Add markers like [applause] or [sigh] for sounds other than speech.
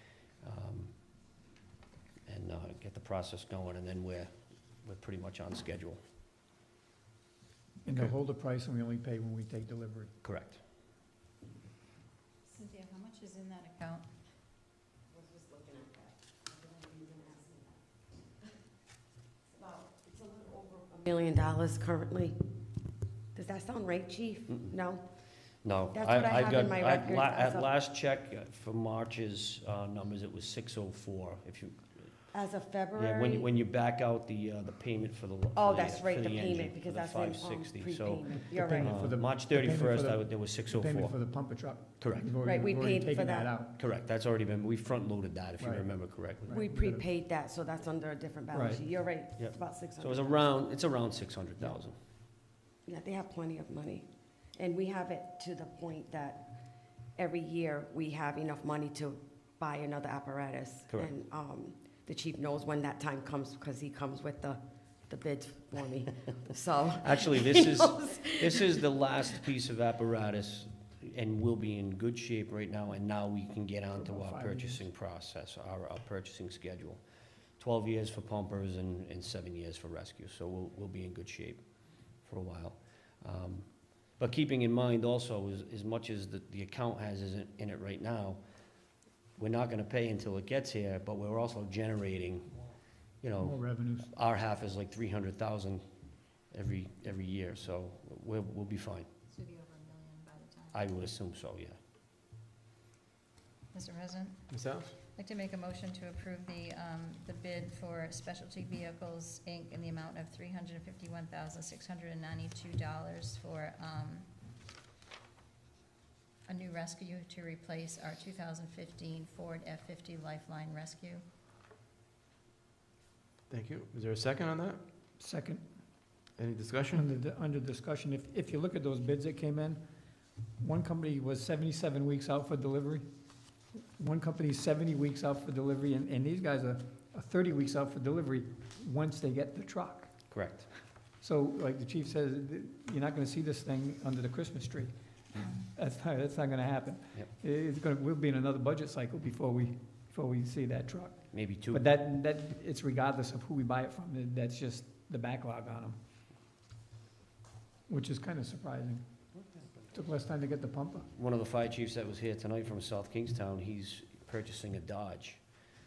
um, And uh, get the process going, and then we're, we're pretty much on schedule. And they'll Okay. hold the price and we only pay when we take delivery. Correct. Cynthia, how much is in that account? was just looking at that. I feel like you didn't ask me that. [laughs] It's about, it's a little over a million dollars currently. Does that sound right, chief? Mm-mm. No? No. That's I- what I I've have got- in my I've records la- At also. last check uh, for March's uh, numbers, it was 604. If you, As of yeah, when you, February? when you back out the, uh, the payment for the. lo- Oh, for the- that's right, for the engine, payment, for because the that's when, um, 560. So, prepayment. You're The payment right. for uh, the- March the payment for 31st, the- I would- there was The Payment 604. for the pumper truck. Correct, We've already- Right, we we've already paid for taken that. out. correct. That's already been, we front-loaded that, if you Right. remember correctly. Right. We we gotta- prepaid that, so that's under a different Right. balance sheet. You're right. Yep. It's about six So it's hundred. around, it's around 600,000. Yeah, they have plenty of money. And we have it to the point that every year, we have enough money to buy another apparatus. Correct. And, um, the chief knows when that time comes, because he comes with the, the bids for [laughs] me, so. Actually, [laughs] he this is, knows. this is the last piece of apparatus, and we'll be in good shape right now, and now we can get on For to about our five years. purchasing process, our, our purchasing schedule. Twelve years for pumpers and, and seven years for rescue, so we'll, we'll be in good shape for a while. Um, But keeping in mind also, as, as much as the, the account has isn't in it right now, we're not gonna pay until it gets here, but we're also generating, you know, Oh. More revenues. our half is like three hundred thousand every, every year, so we'll, we'll be fine. Should be over a million by the time. I would assume so, yeah. Mr. President, Myself? I'd like to make a motion to approve the, um, the bid for Specialty Vehicles, Inc. in the amount of three hundred and fifty-one thousand, six hundred and ninety-two dollars for, um, a new rescue to replace our two thousand fifteen Ford F-fifty Lifeline Rescue. Thank you. Is there a second on that? Second, Any discussion? under, di- under discussion, if, if you look at those bids that came in, one company was seventy-seven weeks out for delivery. One company's seventy weeks out for delivery, and, and these guys are, are thirty weeks out for delivery once they get the truck. Correct. So like the chief says, th- you're not gonna see this thing under the Christmas tree. That's not, that's not gonna happen. Yep. It- It's gonna, we'll be in another budget cycle before we, before we see that truck. Maybe two. But that, that, it's regardless of who we buy it from, That- that's just the backlog on them. Which is kinda surprising. Took less time to get the pumper. One of the fire chiefs that was here tonight from South Kingstown, he's purchasing a Dodge.